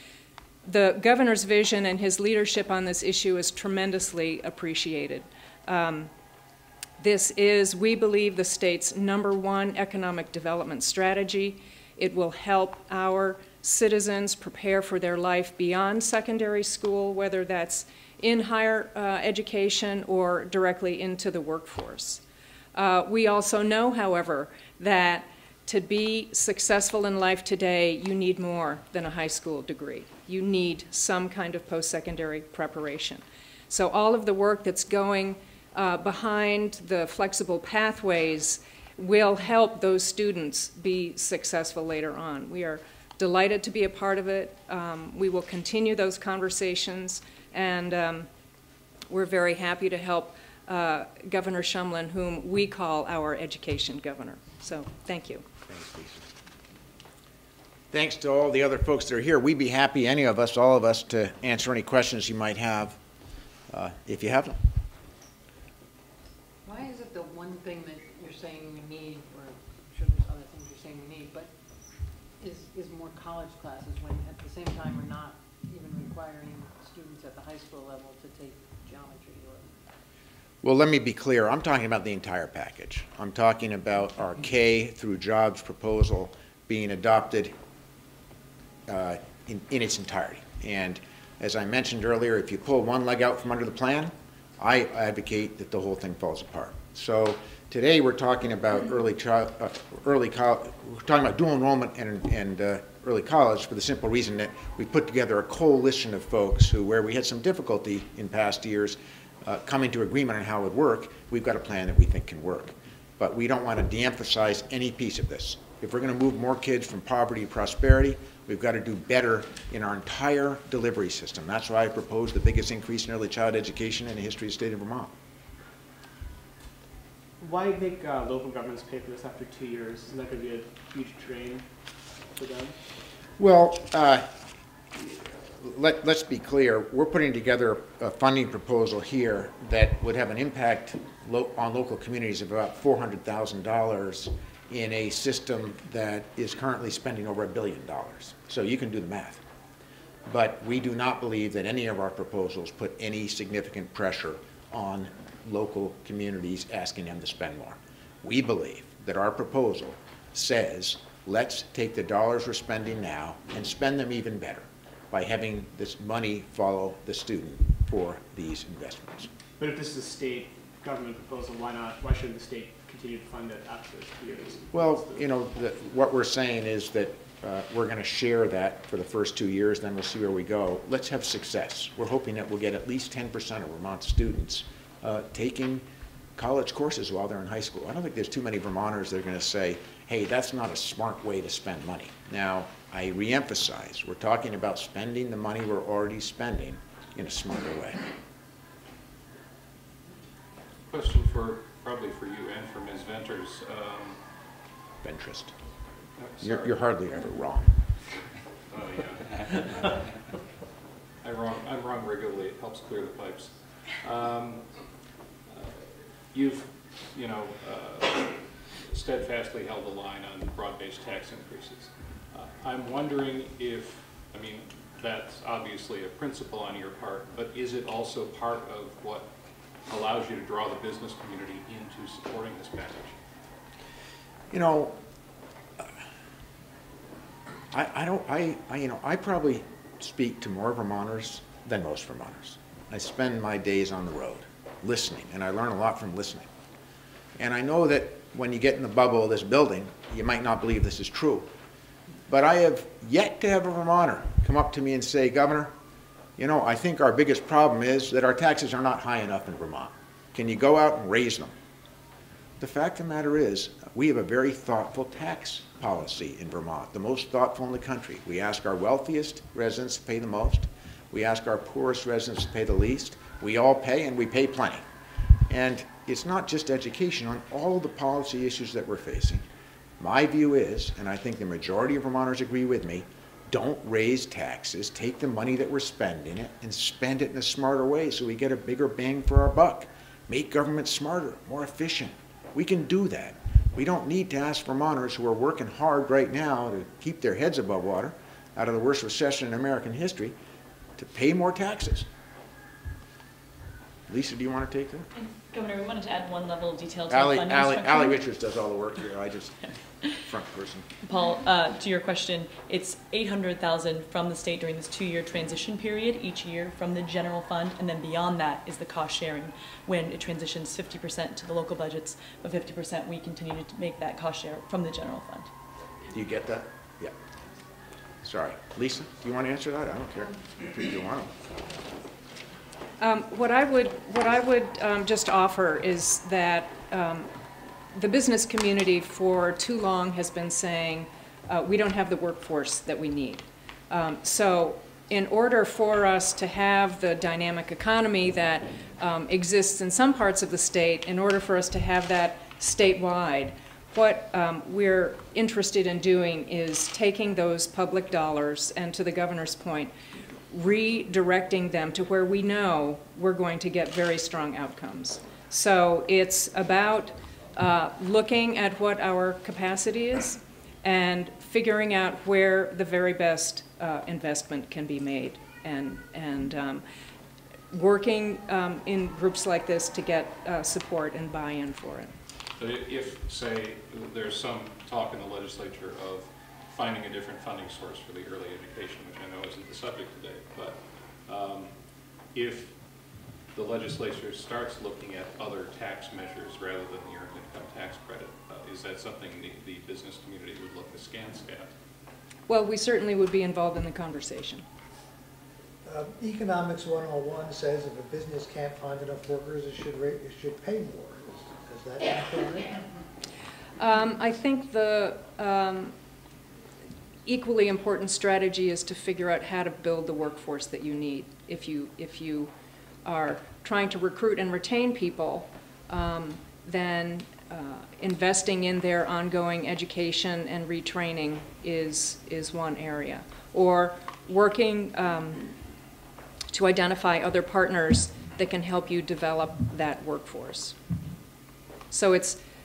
The governor's vision and his leadership on this issue is tremendously appreciated. Um, this is, we believe, the state's number one economic development strategy. It will help our citizens prepare for their life beyond secondary school, whether that's in higher uh, education or directly into the workforce. Uh, we also know, however, that to be successful in life today, you need more than a high school degree. You need some kind of post-secondary preparation. So all of the work that's going uh, behind the flexible pathways will help those students be successful later on. We are delighted to be a part of it. Um, we will continue those conversations, and um, we're very happy to help uh, Governor Shumlin, whom we call our education governor. So thank you. Thanks, Lisa. Thanks to all the other folks that are here. We'd be happy, any of us, all of us, to answer any questions you might have, uh, if you have them. Why is it the one thing that you're saying we need, or I'm sure there's other things you're saying we need, but is, is more college classes when at the same time we're not even requiring students at the high school level to take geometry or? Well, let me be clear. I'm talking about the entire package. I'm talking about our K through jobs proposal being adopted uh, in, in its entirety. And as I mentioned earlier, if you pull one leg out from under the plan, I advocate that the whole thing falls apart. So today we're talking about early child, uh, early college, we're talking about dual enrollment and, and uh, early college for the simple reason that we put together a coalition of folks who, where we had some difficulty in past years, uh, coming to agreement on how it would work, we've got a plan that we think can work. But we don't want to de-emphasize any piece of this. If we're going to move more kids from poverty to prosperity, we've got to do better in our entire delivery system. That's why I proposed the biggest increase in early child education in the history of the state of Vermont. Why make uh, local governments pay for this after two years? Isn't that going to be a huge drain for them? Well, uh, let, let's be clear, we're putting together a funding proposal here that would have an impact lo- on local communities of about $400,000 in a system that is currently spending over a billion dollars. So you can do the math. But we do not believe that any of our proposals put any significant pressure on local communities asking them to spend more. We believe that our proposal says, let's take the dollars we're spending now and spend them even better by having this money follow the student for these investments. But if this is a state government proposal, why not? Why shouldn't the state continue to fund it after those two years? Well, you know, the- what we're saying is that uh, we're going to share that for the first two years, then we'll see where we go. Let's have success. We're hoping that we'll get at least 10% of Vermont students uh, taking college courses while they're in high school. I don't think there's too many Vermonters that are going to say, hey, that's not a smart way to spend money. Now, I reemphasize, we're talking about spending the money we're already spending in a smarter way. Question for, probably for you and for Ms. Venters. Um, Ventrist. uh, You're, you're hardly ever wrong. Oh, yeah. I wrong, I'm wrong regularly, it helps clear the pipes. Um, You've, you know, uh, steadfastly held the line on broad-based tax increases. I'm wondering if, I mean, that's obviously a principle on your part, but is it also part of what allows you to draw the business community into supporting this package? You know, I, I don't, I, I, you know, I probably speak to more Vermonters than most Vermonters. I spend my days on the road, listening, and I learn a lot from listening. And I know that when you get in the bubble of this building, you might not believe this is true. But I have yet to have a Vermonter come up to me and say, Governor, you know, I think our biggest problem is that our taxes are not high enough in Vermont. Can you go out and raise them? The fact of the matter is, we have a very thoughtful tax policy in Vermont, the most thoughtful in the country. We ask our wealthiest residents to pay the most. We ask our poorest residents to pay the least. We all pay, and we pay plenty. And it's not just education, on all the policy issues that we're facing. My view is, and I think the majority of Vermonters agree with me, don't raise taxes, take the money that we're spending it and spend it in a smarter way so we get a bigger bang for our buck. Make government smarter, more efficient. We can do that. We don't need to ask Vermonters who are working hard right now to keep their heads above water out of the worst recession in American history to pay more taxes. Lisa, do you want to take that? And Governor, we wanted to add one level of detail to Ally, the funding Ally, structure. Ally Richards does all the work here. I just front person. Paul, uh, to your question, it's eight hundred thousand from the state during this two-year transition period each year from the general fund, and then beyond that is the cost sharing when it transitions fifty percent to the local budgets, but fifty percent we continue to make that cost share from the general fund. Do you get that? Yeah. Sorry. Lisa, do you want to answer that? I don't care if you want to. Um, What I would, what I would um, just offer is that um, the business community for too long has been saying, uh, we don't have the workforce that we need. Um, So in order for us to have the dynamic economy that um, exists in some parts of the state, in order for us to have that statewide, what um, we're interested in doing is taking those public dollars, and to the governor's point, redirecting them to where we know we're going to get very strong outcomes. So it's about uh, looking at what our capacity is and figuring out where the very best uh, investment can be made and, and um, working um, in groups like this to get uh, support and buy-in for it. So if, say, there's some talk in the legislature of finding a different funding source for the early education, which I know isn't the subject today, but um, if the legislature starts looking at other tax measures rather than the earned income tax credit, uh, is that something the, the business community would look askance at? Well, we certainly would be involved in the conversation. Uh, Economics 101 says if a business can't find enough workers, it should rate, it should pay more. Is is that accurate? Um, I think the um, equally important strategy is to figure out how to build the workforce that you need. If you, if you are trying to recruit and retain people, um, then uh, investing in their ongoing education and retraining is, is one area. Or working um, to identify other partners that can help you develop that workforce. So it's